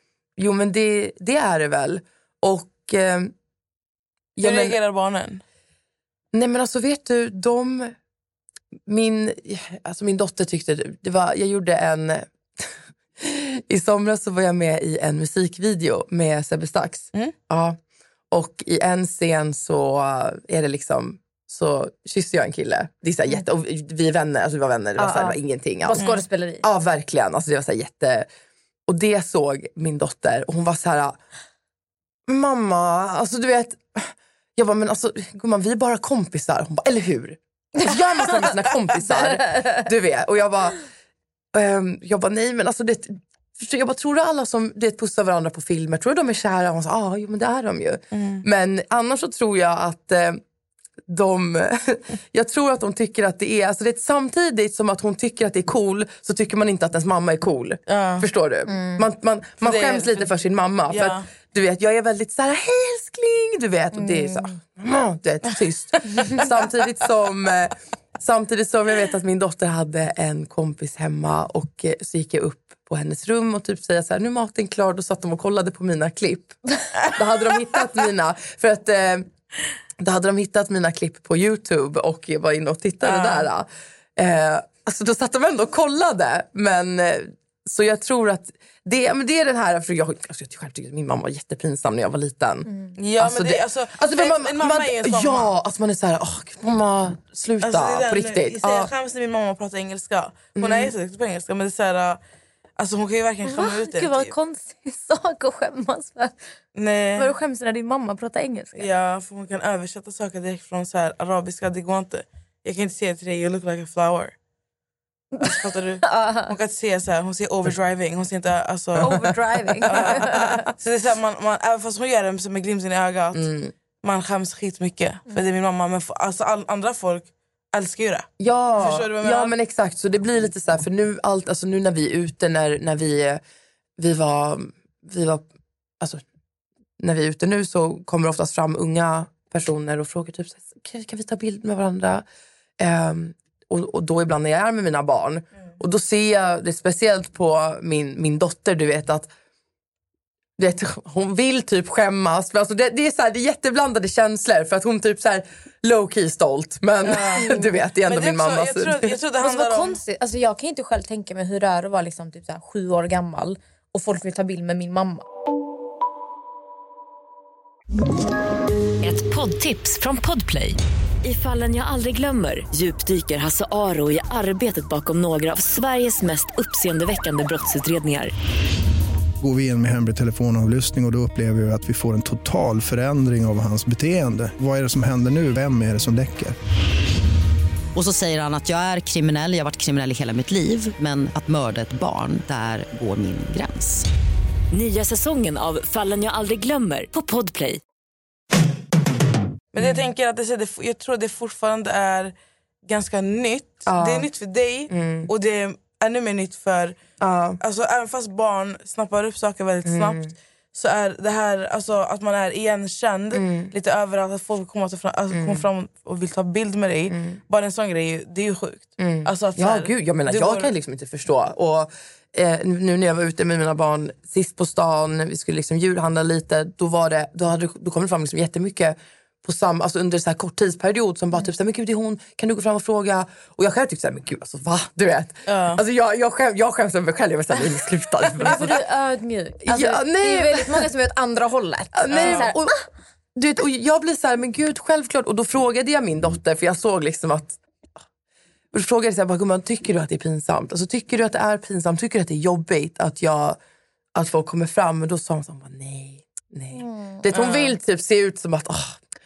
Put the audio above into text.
jo men det, det är det väl. Och... Eh, Hur reagerar barnen? Nej men alltså vet du, de... Min, alltså min dotter tyckte, det var, jag gjorde en... I somras så var jag med i en musikvideo med Sebbe Stax. Mm. Ja. Och i en scen så är det liksom så kysser jag en kille. Det är så här jätte, och vi är vänner, alltså vi var vänner, det var, så här, det var ingenting alls. skådespeleri. Ja, verkligen. Alltså, det var så jätte... Och det såg min dotter och hon var så här... Mamma, alltså du vet... Jag bara, men alltså gumman, vi är bara kompisar. Hon bara, eller hur? Alltså, gör man så med sina kompisar? Du vet. Och jag bara, ehm, jag bara nej men alltså det, jag bara, tror du alla som det pussar varandra på filmer, tror du de är kära? Och man sa, ah, jo, men det är de ju. Men annars så tror jag att eh, de, jag tror att de tycker att det är, alltså det är samtidigt som att hon tycker att det är cool så tycker man inte att ens mamma är cool. Förstår du? Man, man, man det- skäms lite för sin mamma. För Ja. att, du vet, jag är väldigt så här, hej älskling, du vet. Och det är så, mm. du vet, tyst. samtidigt som eh, Samtidigt som jag vet att min dotter hade en kompis hemma och eh, så gick jag upp på hennes rum och typ säga så här, nu är maten klar. Då satt de och kollade på mina klipp. Då hade de hittat mina, för att eh, då hade de hittat mina klipp på Youtube och jag var inne och tittade där. Eh, alltså då satt de ändå och kollade. Men, eh, så jag tror att det, men det är den här, för jag, alltså jag själv tycker att min mamma var jättepinsam när jag var liten. Ja, men det, alltså, Alltså, för för man, en mamma man, är en sån Ja, alltså man är så här, gud, mamma sluta Alltså, det där på med- riktigt. Jag, Ja. jag skäms när min mamma pratar engelska. Hon Mm. är jätteduktig på engelska men det är så här, alltså, hon kan ju verkligen skämma ut det. Gud vad typ. konstig sak att skämmas för. Nej. Vadå skäms du när din mamma pratar engelska? Ja, för hon kan översätta saker direkt från så här, arabiska. Det går inte. Jag kan inte säga till dig, you look like a flower. Alltså, fattar du? Hon kan inte säga så här, hon säger overdriving. Hon säger inte alltså... Overdriving. så det är så här, man, man, även fast hon gör det med glimten i ögat, Mm. man skäms skitmycket. För det är min mamma. Men f- alltså, all, andra folk älskar ju det. Ja, Förstår du vad jag ja menar? men exakt. Så det blir lite så här, för nu, allt, alltså nu när vi är ute, när, när vi, vi var, vi var alltså, när vi är ute nu så kommer det oftast fram unga personer och frågar typ kan, kan vi ta bild med varandra? Ehm, och, och då ibland när jag är med mina barn. Och då ser jag det speciellt på min, min dotter, du vet att vet, hon vill typ skämmas. Alltså det, det, är så här, det är jätteblandade känslor för att hon typ så här low key stolt. Men du vet, det är ändå min också- mamma. jag så- tror- jag tror det Alltså, handlar om... konstigt. Alltså, jag kan inte själv tänka mig hur det är att vara liksom, typ, så här, sju år gammal och folk vill ta bild med min mamma. Ett poddtips från Podplay. I fallen jag aldrig glömmer djupdyker Hasse Aro i arbetet bakom några av Sveriges mest uppseendeväckande brottsutredningar. Går vi in med hemlig telefonavlyssning och, och då upplever vi att vi får en total förändring av hans beteende. Vad är det som händer nu? Vem är det som läcker? Och så säger han att jag är kriminell, jag har varit kriminell i hela mitt liv men att mörda ett barn, där går min gräns. Nya säsongen av Fallen jag aldrig glömmer på Podplay. Men jag tänker att det, jag tror det fortfarande är ganska nytt. Ja. Det är nytt för dig och det är ännu mer nytt för... Ja. Alltså, även fast barn snappar upp saker väldigt snabbt så är det här alltså, att man är igenkänd lite överallt, att folk kommer, att, fram, alltså, kommer fram och vill ta bild med dig. Bara en sån grej, det är ju sjukt. Alltså, att, Ja, här, gud, jag menar, jag går- kan liksom inte förstå. Och, eh, nu när jag var ute med mina barn sist på stan, vi skulle liksom djurhandla lite, då, var det, då, hade, då kom det fram liksom jättemycket på sam, alltså under så här kort tidsperiod som bara typ såhär, men gud det är hon, kan du gå fram och fråga? Och jag själv tyckte såhär, men gud alltså va? Du vet. Alltså jag, jag, skäm, jag skäms över mig själv, jag var såhär, nej sluta. För du är ödmjuk. Alltså, Ja, nej. Det är väldigt många som är åt andra hållet. Nej, Så här, och, du vet, och jag blir så här, men gud självklart. Och då frågade jag min dotter, för jag såg liksom att... Och då frågade jag så här, bara, "Gumman, tycker du att det är pinsamt? Alltså, tycker du att det är pinsamt? Tycker du att det är jobbigt att, jag, att folk kommer fram? Men då sa hon så här, nej, nej. Det, hon vill typ se ut som att, åh,